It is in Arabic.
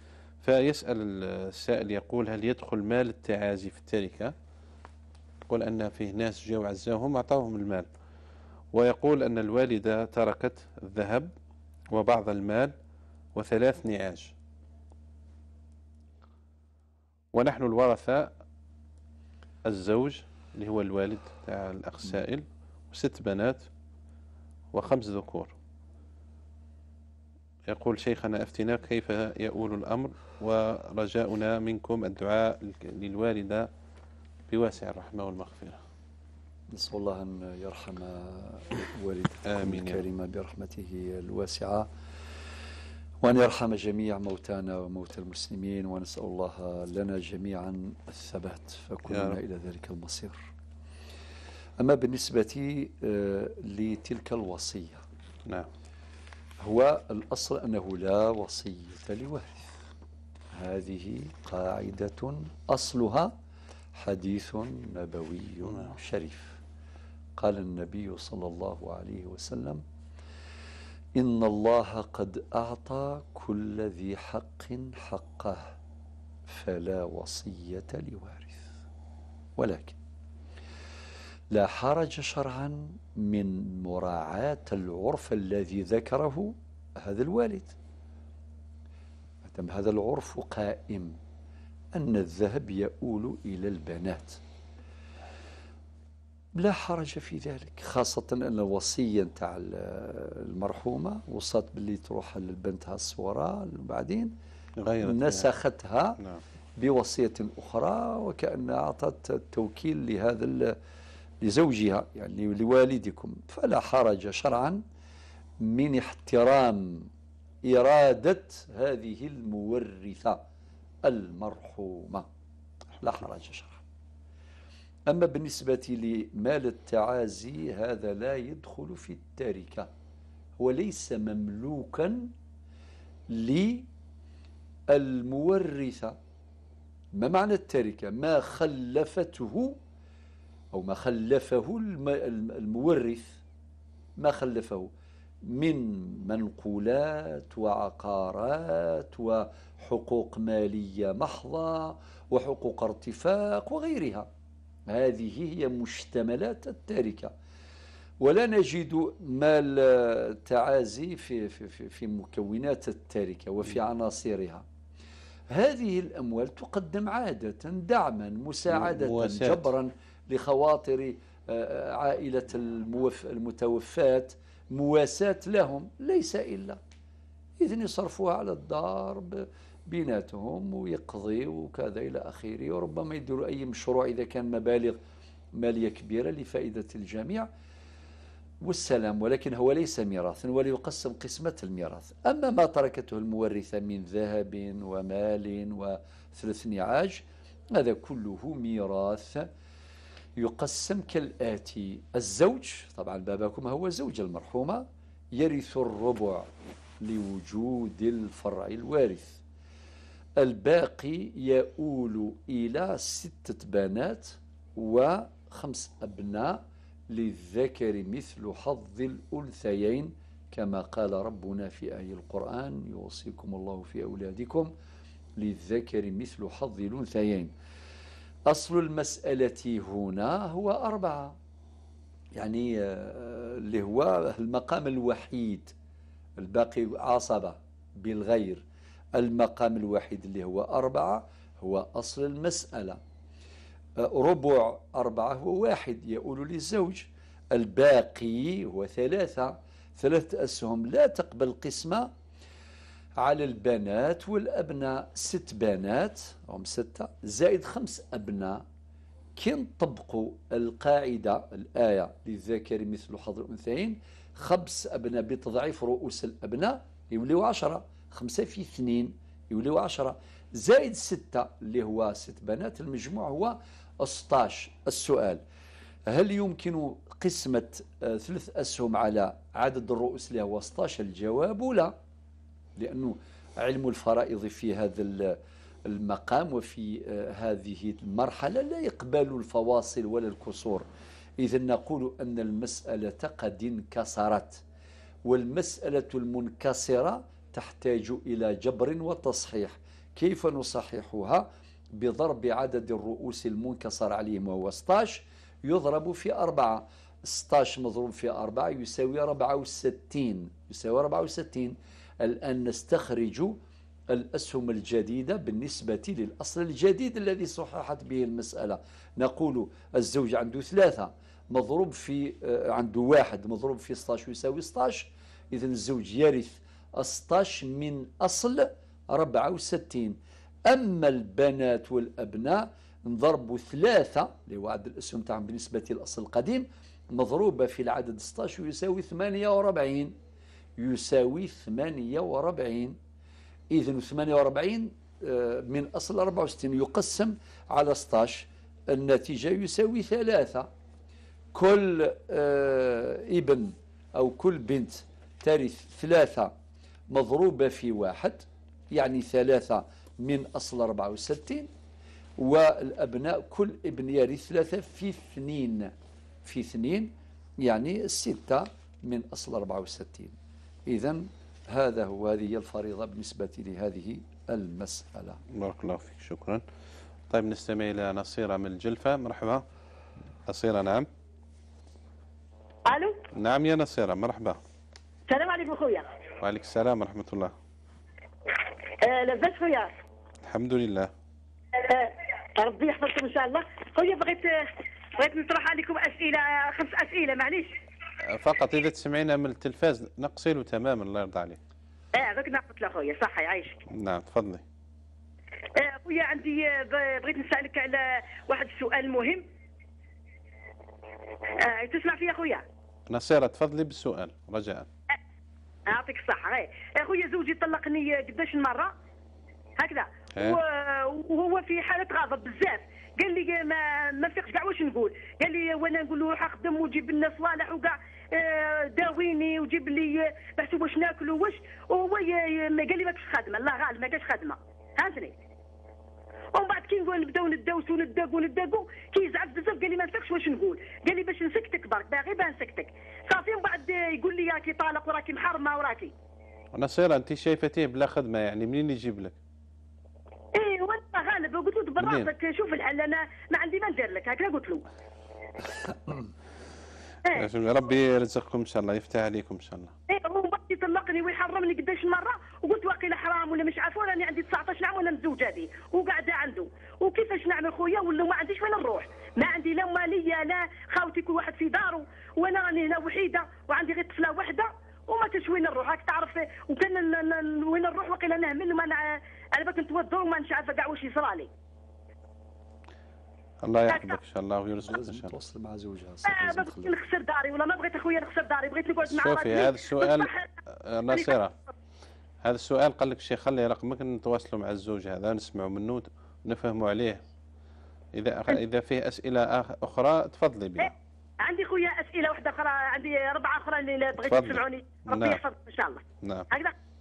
فيسأل السائل يقول هل يدخل مال التعازي في التركة؟ يقول أن فيه ناس جاءوا عزاهم أعطاهم المال. ويقول أن الوالدة تركت الذهب وبعض المال وثلاث نعاج. ونحن الورثة الزوج اللي هو الوالد تاع الأخ السائل وست بنات وخمس ذكور. يقول شيخنا أفتنا كيف يؤول الأمر ورجاؤنا منكم الدعاء للوالدة بواسع الرحمة والمغفرة. نسأل الله أن يرحم والدتكم الكريمة برحمته الواسعة. وأن يرحم جميع موتانا وموتى المسلمين ونسأل الله لنا جميعا الثبات فكلنا إلى ذلك المصير. أما بالنسبة آه، لتلك الوصية نعم. هو الأصل أنه لا وصية لوارث هذه قاعدة أصلها حديث نبوي نعم. شريف. قال النبي صلى الله عليه وسلم إن الله قد أعطى كل ذي حق حقه فلا وصية لوارث. ولكن لا حرج شرعا من مراعاة العرف الذي ذكره هذا الوالد. هذا العرف قائم أن الذهب يؤول إلى البنات. لا حرج في ذلك. خاصة أن الوصية نتاع المرحومة وصلت باللي تروح لبنتها الصورة وبعدين نسختها نعم. بوصية أخرى وكأن أعطت التوكيل لهذا لزوجها يعني لوالدكم. فلا حرج شرعا من احترام إرادة هذه المورثة المرحومة. لا حرج شرعا. أما بالنسبة لمال التعازي هذا لا يدخل في التركة. هو ليس مملوكا للمورثة ما معنى التركة؟ ما خلفته أو ما خلفه المورث. ما خلفه؟ من منقولات وعقارات وحقوق مالية محضة وحقوق ارتفاق وغيرها. هذه هي مشتملات التركة. ولا نجد مال التعازي في, في, في, في مكونات التركة وفي عناصرها. هذه الأموال تقدم عادة دعما مساعدة مواسات. جبرا لخواطر آه، عائلة المتوفات مواساة لهم ليس إلا. إذن يصرفوها على الدار بيناتهم ويقضي وكذا إلى آخره وربما يديروا أي مشروع إذا كان مبالغ مالية كبيرة لفائدة الجميع والسلام ولكن هو ليس ميراثا وليقسم قسمة الميراث. أما ما تركته المورثة من ذهب ومال وثلث نعاج هذا كله ميراث يقسم كالآتي. الزوج طبعا باباكم هو زوج المرحومة يرث الربع لوجود الفرع الوارث. الباقي يؤول إلى ستة بنات وخمس أبناء للذكر مثل حظ الأنثيين كما قال ربنا في آية القرآن يوصيكم الله في أولادكم للذكر مثل حظ الأنثيين. أصل المسألة هنا هو أربعة يعني آه، اللي هو المقام الوحيد الباقي عصبة بالغير. المقام الوحيد اللي هو أربعة هو أصل المسألة. ربع أربعة هو واحد يقول للزوج الباقي هو ثلاثة. ثلاثة أسهم لا تقبل قسمة على البنات والأبناء. ست بنات هم ستة. زائد خمس أبناء. كي نطبقوا القاعدة الآية للذكر مثل حظ الأنثيين. خمس أبناء بتضعيف رؤوس الأبناء يوليوا عشرة. خمسة في اثنين يوليوا عشرة. زائد ستة اللي هو ست بنات المجموع هو 16 السؤال هل يمكن قسمة آه، ثلاث أسهم على عدد الرؤوس اللي هو 16 الجواب لا لأنه علم الفرائض في هذا المقام وفي آه، هذه المرحلة لا يقبل الفواصل ولا الكسور. إذا نقول أن المسألة قد انكسرت والمسألة المنكسرة تحتاج إلى جبر وتصحيح. كيف نصححها؟ بضرب عدد الرؤوس المنكسر عليهم وهو 16 يضرب في أربعة. 16 مضروب في أربعة يساوي 64 يساوي 64 الآن نستخرج الأسهم الجديدة بالنسبة للأصل الجديد الذي صححت به المسألة. نقول الزوج عنده ثلاثة مضروب في آه، عنده واحد مضروب في 16 يساوي 16 إذا الزوج يرث 16 من أصل 64 أما البنات والأبناء نضرب ثلاثة اللي هو عدد الأسهم تاعهم بالنسبة للأصل القديم مضروبة في العدد 16 يساوي 48 يساوي 48 إذن 48 آه، من أصل 64 يقسم على 16 النتيجة يساوي ثلاثة. كل آه، ابن أو كل بنت ترث ثلاثة مضروبة في واحد يعني ثلاثة من أصل 64 والأبناء كل ابن يرث ثلاثة في اثنين في اثنين يعني ستة من أصل 64 إذا هذا هو هذه الفريضة بالنسبة لهذه المسألة. بارك الله فيك شكرا. طيب نستمع إلى نصيرة من الجلفة. مرحبا. نصيرة نعم. ألو؟ نعم يا نصيرة مرحبا. السلام عليكم خويا وعليك السلام ورحمة الله. آه لاباس خويا. الحمد لله. آه ربي يحفظكم إن شاء الله. خويا بغيت بغيت نطرح عليكم أسئلة خمس أسئلة معليش. فقط إذا تسمعينا من التلفاز نقصيله تماما الله يرضى عليك. آه ذاك نعقد خويا صح يعيشك نعم تفضلي. آه خويا عندي آه، بغيت نسألك على واحد السؤال مهم. آه تسمع فيا خويا؟ نصيرة تفضلي بالسؤال رجاء. يعطيك الصحة. إيه أخويا زوجي طلقني قداش مرة؟ هكذا. إيه. وهو في حالة غضب بزاف. قال لي ما ما نفيقش كاع واش نقول. قال لي وأنا نقول له روح اخدم وجيب لنا صوالح وكاع. آه، داويني وجيب لي بحث واش ناكل وواش وهو ما قال لي ماكش خادمة. الله غالب ما كاش خادمة. فهمتني ومن بعد كي نقول نبداو نداوسوا نداقوا نداقوا كي يزعف بزاف قال لي ما نفيقش واش نقول. قال لي باش نسكتك برك باغي باه نسكتك. صافي ومن بعد يقول لي راكي طالق وراكي محرمة وراكي. نصيرة أنت شايفتيه بلا خدمة يعني منين يجيب لك؟ إيه وأنا غالب قلت له دبر منين؟ راسك شوف الحل أنا ما عندي ما ندير لك هكذا قلت له. إيه. ربي يرزقكم إن شاء الله يفتح عليكم إن شاء الله. بعد يطلقني ويحرمني قداش مرة؟ وقلت واقيلا حرام ولا مش عارف راني عندي 19 عام وأنا مزوجه به وقاعدة عنده. وكيفاش نعمل خويا؟ ولا ما عنديش وين نروح؟ ما عندي لا مالية لا خاوتي كل واحد في داره وأنا راني هنا وحيدة وعندي غير طفلة واحدة وما كاش وين نروح. راك تعرف وكان وين نروح؟ واقيلا نهمل وما على بالك نتوضر وما نش عارفة كاع واش يصرالي الله يحفظك إن شاء الله ويرزقك إن لازم شاء الله. توصل مع زوجها آه، ما بغيت. نخسر داري ولا ما بغيت أخويا نخسر داري بغيت نقعد مع شوفي هذا السؤال والصح- آه، نصيرة هذا السؤال قال لك الشيخ خلي رقمك نتواصلوا مع الزوج هذا نسمعوا منه ونفهموا عليه. إذا إذا فيه أسئلة آخ- أخرى تفضلي بها. عندي خويا أسئلة واحدة أخرى عندي اربعه أخرى اللي بغيت. تسمعوني. ربي نعم. يحفظك إن شاء الله. نعم. هكذا.